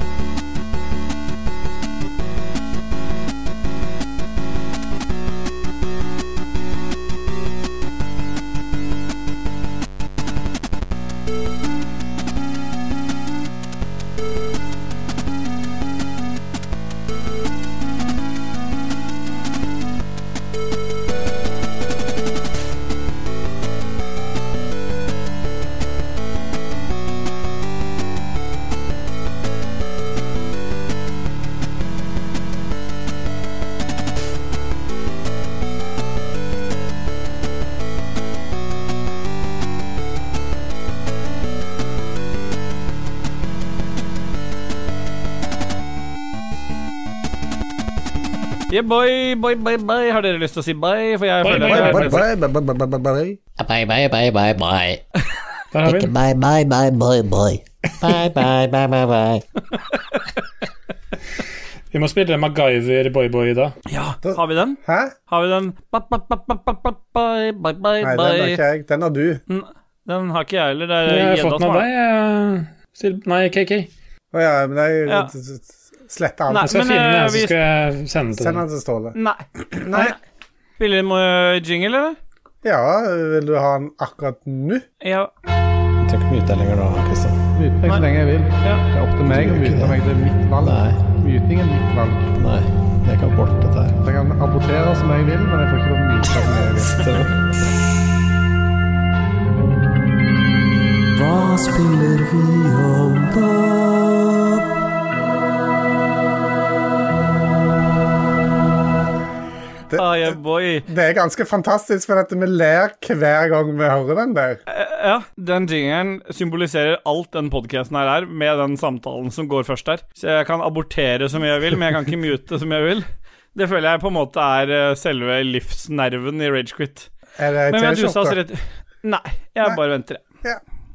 Yeah, boy, boy, bye, bye. Har dere lyst til å si bye? For jeg Bye, føler bye, jeg- bye, Bye bye bye bye bye. Der har vi den. Bye bye bye bye bye. Bye bye bye bye bye. Vi må spille MacGyver Boyboy i dag. Ja, har vi den? Hæ? Har vi den? Ba, ba, ba, ba, ba, ba, Bye, bye, Nei, bye, den har bye. ikke jeg. Den har du. N- Den har ikke jeg heller. Det er Jeg har gjedda fått den som av har deg. den. eh, Sil- Nei, KK. Å ja, men jeg Ja. sletter alt. Nei. Jeg skal men, finne den, eh, jeg, så vi- skal jeg sende den til Send deg. den til Ståle. Nei. Nei. Spiller vi med eh, jingle, eller? Ja, vil du ha den akkurat nå? Ja. Jeg trenger ikke mute deg lenger nå, Kristian. Mute meg så lenge jeg vil. ja. Det er opp til meg å mute meg. Det er mitt valg. Nei. Muting er mitt valg. Nei, jeg kan borte dette her. Jeg kan abortere som jeg vil, men jeg får ikke lov å myte som jeg vil. Så- yeah boy. Det er ganske fantastisk, for at vi ler hver gang vi hører den der. Ja, den jingeren symboliserer alt den podcasten her er, med den samtalen som går først her. Så jeg kan abortere som jeg vil, men jeg kan ikke mute som jeg vil. Det føler jeg på en måte er eh, selve livsnerven i Ragequit. Er det ei Men du sa så T-skjorte? rett Nei, jeg Nei. bare venter, jeg. Ja.